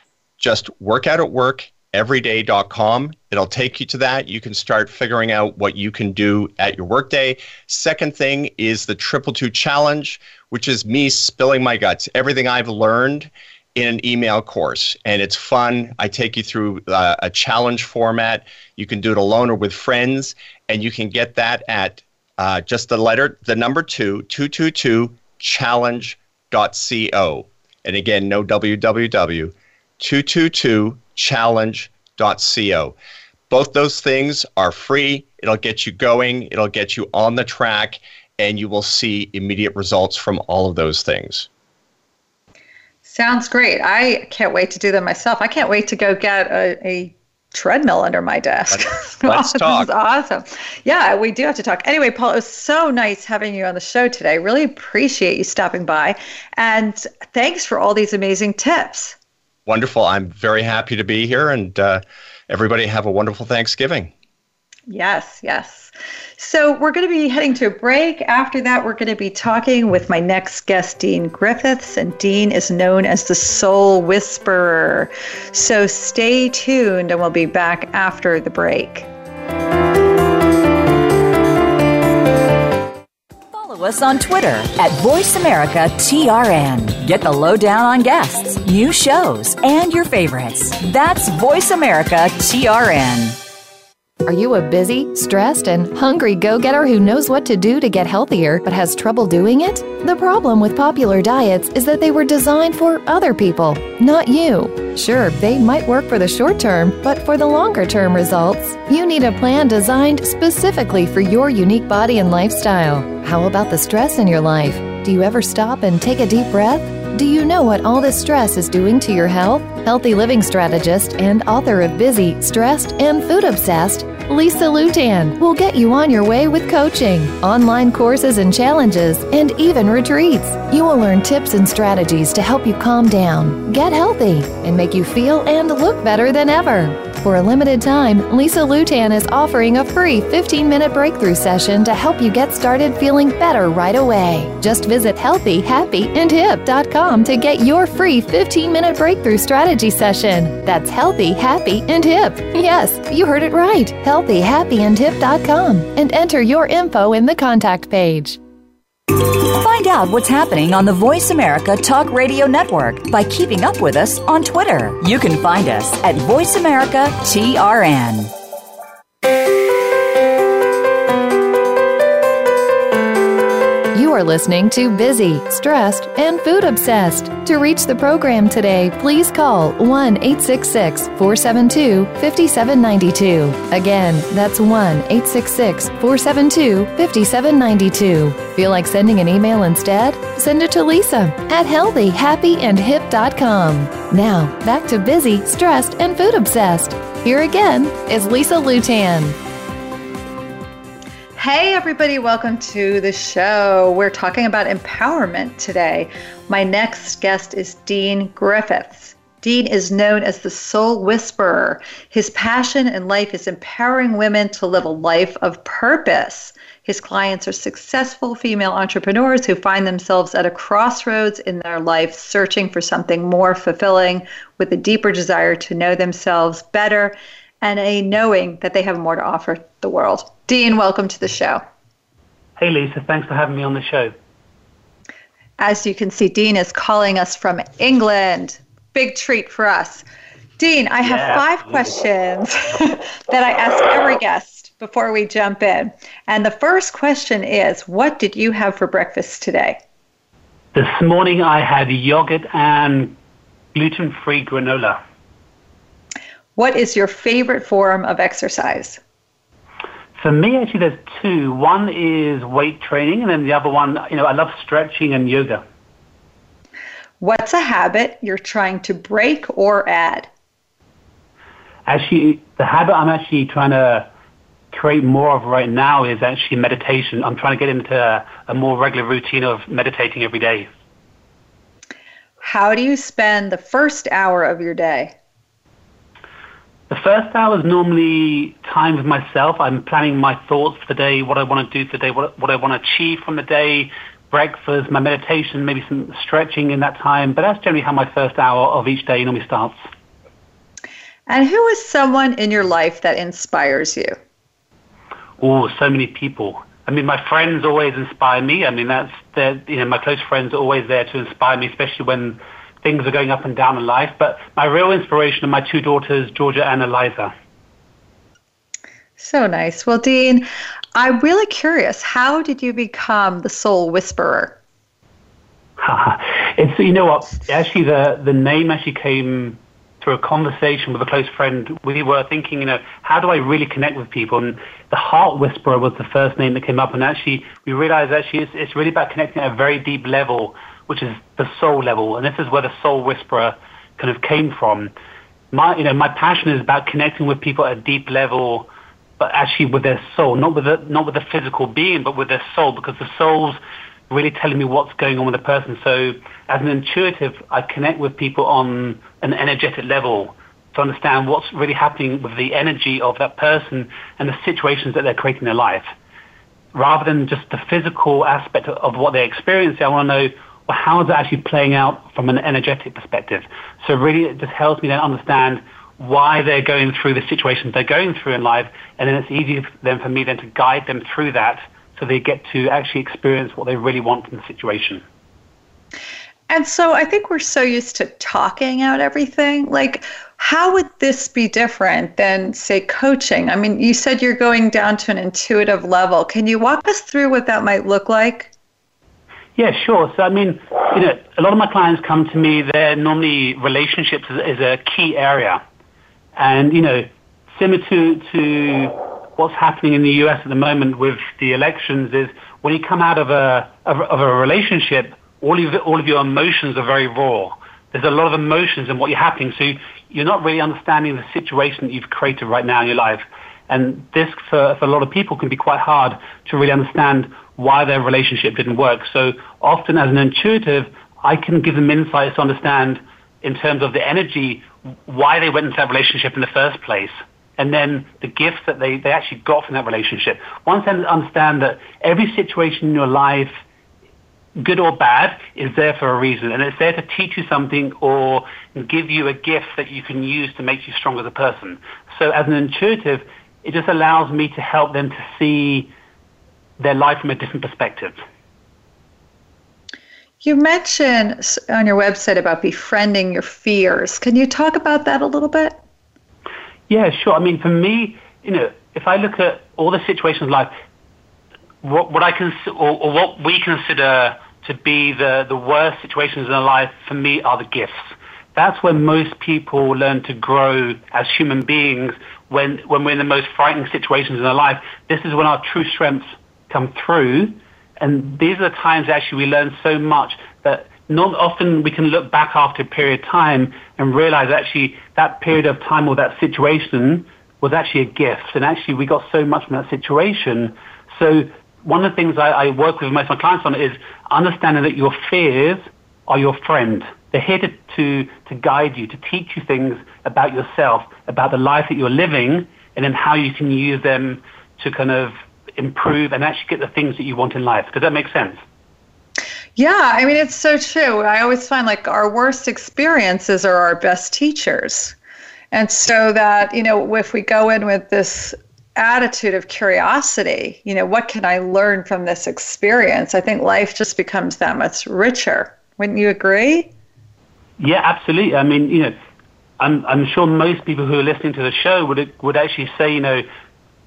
just workoutatwork everyday.com. It'll take you to that. You can start figuring out what you can do at your workday. Second thing is the Triple Two Challenge, which is me spilling my guts, everything I've learned in an email course. And it's fun. I take you through uh, a challenge format. You can do it alone or with friends, and you can get that at uh, just the letter, the number two, 222 challenge.co. And again, no www, 222 challenge.co. Both those things are free. It'll get you going, it'll get you on the track, and you will see immediate results from all of those things. Sounds great. I can't wait to do them myself. I can't wait to go get a, a treadmill under my desk. Let's, let's talk. This is awesome. Yeah, we do have to talk. Anyway, Paul, it was so nice having you on the show today. Really appreciate you stopping by. And thanks for all these amazing tips. Wonderful. I'm very happy to be here, and uh, everybody have a wonderful Thanksgiving. Yes, yes. So we're going to be heading to a break. After that, we're going to be talking with my next guest, Dean Griffiths, and Dean is known as the Soul Whisperer. So stay tuned, and we'll be back after the break. Follow us on Twitter at VoiceAmericaTRN. Get the lowdown on guests, new shows, and your favorites. That's VoiceAmericaTRN. Are you a busy, stressed, and hungry go getter who knows what to do to get healthier but has trouble doing it? The problem with popular diets is that they were designed for other people, not you. Sure, they might work for the short term, but for the longer term results, you need a plan designed specifically for your unique body and lifestyle. How about the stress in your life? Do you ever stop and take a deep breath? Do you know what all this stress is doing to your health? Healthy living strategist and author of Busy, Stressed, and Food Obsessed, Lisa Lutan will get you on your way with coaching, online courses and challenges, and even retreats. You will learn tips and strategies to help you calm down, get healthy, and make you feel and look better than ever. For a limited time, Lisa Lutan is offering a free 15 minute breakthrough session to help you get started feeling better right away. Just visit healthyhappyandhip.com to get your free 15 minute breakthrough strategy session. That's healthy, happy, and hip. Yes, you heard it right. Healthyhappyandhip.com and enter your info in the contact page. Find out what's happening on the Voice America Talk Radio Network by keeping up with us on Twitter. You can find us at Voice America TRN. You are listening to Busy, Stressed, and Food Obsessed. To reach the program today, please call 1 866 472 5792. Again, that's 1 866 472 5792. Feel like sending an email instead? Send it to Lisa at healthyhappyandhip.com. Now, back to Busy, Stressed, and Food Obsessed. Here again is Lisa Lutan. Hey, everybody, welcome to the show. We're talking about empowerment today. My next guest is Dean Griffiths. Dean is known as the Soul Whisperer. His passion in life is empowering women to live a life of purpose. His clients are successful female entrepreneurs who find themselves at a crossroads in their life, searching for something more fulfilling with a deeper desire to know themselves better and a knowing that they have more to offer the world. Dean, welcome to the show. Hey, Lisa. Thanks for having me on the show. As you can see, Dean is calling us from England. Big treat for us. Dean, I have yeah. five questions that I ask every guest before we jump in. And the first question is What did you have for breakfast today? This morning I had yogurt and gluten free granola. What is your favorite form of exercise? For me, actually, there's two. One is weight training, and then the other one, you know, I love stretching and yoga. What's a habit you're trying to break or add? Actually, the habit I'm actually trying to create more of right now is actually meditation. I'm trying to get into a, a more regular routine of meditating every day. How do you spend the first hour of your day? The first hour is normally time with myself. I'm planning my thoughts for the day, what I want to do for the day, what, what I want to achieve from the day, breakfast, my meditation, maybe some stretching in that time. But that's generally how my first hour of each day normally starts. And who is someone in your life that inspires you? Oh, so many people. I mean, my friends always inspire me. I mean, that's you know, my close friends are always there to inspire me, especially when things are going up and down in life. But my real inspiration are my two daughters, Georgia and Eliza. So nice. Well, Dean, I'm really curious. How did you become the soul whisperer? it's you know what actually the the name actually came through a conversation with a close friend. We were thinking, you know, how do I really connect with people? And the heart whisperer was the first name that came up. And actually, we realized actually it's, it's really about connecting at a very deep level which is the soul level, and this is where the soul whisperer kind of came from. My, you know, my passion is about connecting with people at a deep level, but actually with their soul, not with the, not with the physical being, but with their soul, because the soul's really telling me what's going on with the person. So as an intuitive, I connect with people on an energetic level to understand what's really happening with the energy of that person and the situations that they're creating in their life. Rather than just the physical aspect of what they're experiencing, I want to know how is it actually playing out from an energetic perspective? So really it just helps me then understand why they're going through the situations they're going through in life, and then it's easier then for me then to guide them through that so they get to actually experience what they really want from the situation. And so I think we're so used to talking out everything. Like, how would this be different than, say, coaching? I mean, you said you're going down to an intuitive level. Can you walk us through what that might look like? Yeah, sure. So, I mean, you know, a lot of my clients come to me, they're normally relationships is, is a key area. And, you know, similar to, to what's happening in the US at the moment with the elections is when you come out of a, of, of a relationship, all of, all of your emotions are very raw. There's a lot of emotions in what you're happening. So you're not really understanding the situation that you've created right now in your life. And this, for, for a lot of people, can be quite hard to really understand why their relationship didn't work. So often as an intuitive, I can give them insights to understand in terms of the energy, why they went into that relationship in the first place and then the gifts that they, they actually got from that relationship. Once they understand that every situation in your life, good or bad, is there for a reason. And it's there to teach you something or give you a gift that you can use to make you stronger as a person. So as an intuitive, it just allows me to help them to see their life from a different perspective. You mentioned on your website about befriending your fears. Can you talk about that a little bit? Yeah, sure. I mean, for me, you know, if I look at all the situations in life, what, what I can, or, or what we consider to be the, the worst situations in life, for me, are the gifts. That's when most people learn to grow as human beings when, when we're in the most frightening situations in our life. This is when our true strengths come through and these are the times actually we learn so much that not often we can look back after a period of time and realize actually that period of time or that situation was actually a gift. And actually we got so much from that situation. So one of the things I, I work with most of my clients on is understanding that your fears are your friend. They're here to, to, to guide you, to teach you things about yourself, about the life that you're living, and then how you can use them to kind of improve and actually get the things that you want in life. Does that make sense? Yeah, I mean, it's so true. I always find like our worst experiences are our best teachers. And so that, you know, if we go in with this attitude of curiosity, you know, what can I learn from this experience? I think life just becomes that much richer. Wouldn't you agree? Yeah, absolutely. I mean, you know, I'm, I'm sure most people who are listening to the show would would actually say, you know,